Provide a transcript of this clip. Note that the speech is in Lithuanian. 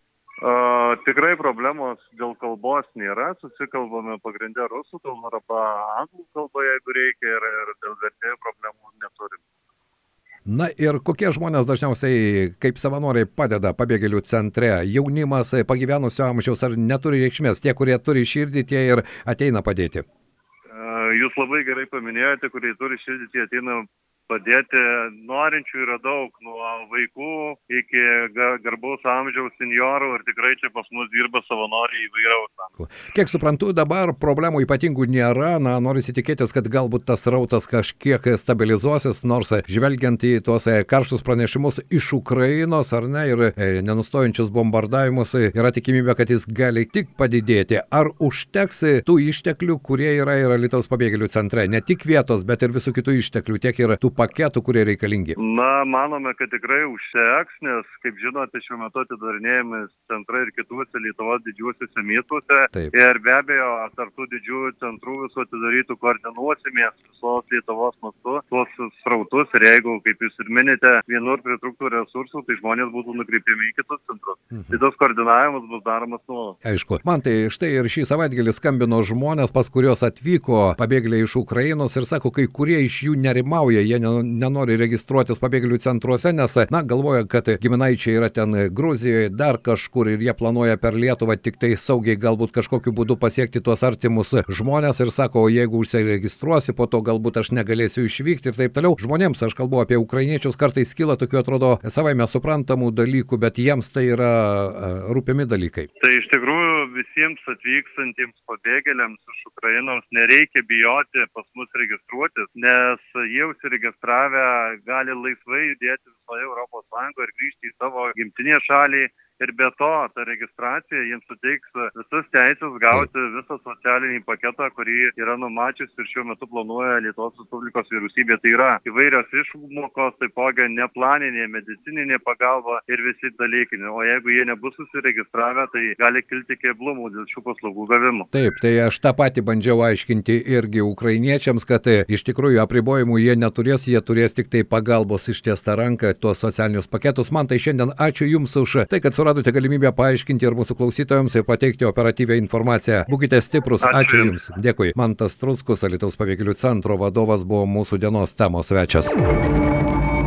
Uh, tikrai problemos dėl kalbos nėra, susikalbame pagrindę rusų kalbą arba anglų kalbą, jeigu reikia, ir, ir dėl vertėjų problemų neturim. Na ir kokie žmonės dažniausiai kaip savanoriai padeda pabėgėlių centre? Jaunimas, pagyvenusio amžiaus ar neturi reikšmės? Tie, kurie turi širdį, tie ir ateina padėti. Jūs labai gerai paminėjote, kurie turi širdį, tie ateina padėti norinčių yra daug, nuo vaikų iki garbaus amžiaus seniorų ir tikrai čia pas mus dirba savanoriai įvairiaus. Kiek suprantu, dabar problemų ypatingų nėra, na, norisi tikėtis, kad galbūt tas rautas kažkiek stabilizuosis, nors žvelgiant į tuos e, karštus pranešimus iš Ukrainos ar ne ir e, nenustojančius bombardavimus, yra tikimybė, kad jis gali tik padidėti. Ar užteks tų išteklių, kurie yra ir Lietuvos pabėgėlių centre, ne tik vietos, bet ir visų kitų išteklių, tiek ir tų paketų, kurie reikalingi? Na, manome, kad tikrai užteks, nes, kaip žinote, šiuo metu atidarinėjami centrai ir kituose Lietuvos didžiuosiuose miestuose. Taip. Ir be abejo, tarp tų didžiųjų centrų visų atidarytų koordinuosimės visos Lietuvos mastu tuos srautus ir jeigu, kaip jūs ir minite, vienur pritrūktų resursų, tai žmonės būtų nukreipiami į kitus centrus. Mhm. Tai tas koordinavimas bus daromas nuolat. Aišku. Man tai štai ir šį savaitgalį skambino žmonės, pas kuriuos atvyko pabėgėliai iš Ukrainos ir sako, kai kurie iš jų nerimauja, jie nenori registruotis pabėgėlių centruose, nes, na, galvoja, kad giminaičiai yra ten Gruzijoje, dar kažkur ir jie planuoja per Lietuvą tik tai saugiai galbūt kažkokiu būdu pasiekti tuos artimus žmonės ir sako, o jeigu užsiregistruosi, po to galbūt aš negalėsiu išvykti ir taip toliau. Žmonėms, aš kalbu apie ukrainiečius, kartais kyla tokių atrodo savaime suprantamų dalykų, bet jiems tai yra rūpimi dalykai. Tai iš tikrųjų visiems atvykstantiems pabėgėliams iš Ukrainos nereikia bijoti pas mus registruotis, nes jie užsiregistruoja užsiregistravę gali laisvai judėti visoje Europos Sąjungoje ir grįžti į savo gimtinę šalį ir be to ta registracija jiems suteiks visas teisės gauti visą socialinį paketą, kurį yra numačius ir šiuo metu planuoja Lietuvos Respublikos vyriausybė. Tai yra įvairios išmokos, taipogi neplaninė medicininė pagalba ir visi dalykai. O jeigu jie nebus susiregistravę, tai gali kilti keblumų dėl šių paslaugų gavimo. Taip, tai aš tą patį bandžiau aiškinti irgi ukrainiečiams, kad e, iš tikrųjų apribojimų jie neturės, jie turės tik tai pagalbos ištiestą ranką, tuos socialinius paketus. Man tai šiandien ačiū Jums už tai, kad suradote galimybę paaiškinti ir mūsų klausytojams ir pateikti operatyvę informaciją. Būkite stiprus, ačiū, ačiū Jums. Dėkui. Mantas Trunskus, Alitaus pabėgėlių centro vadovas, buvo mūsų dienos temos svečias.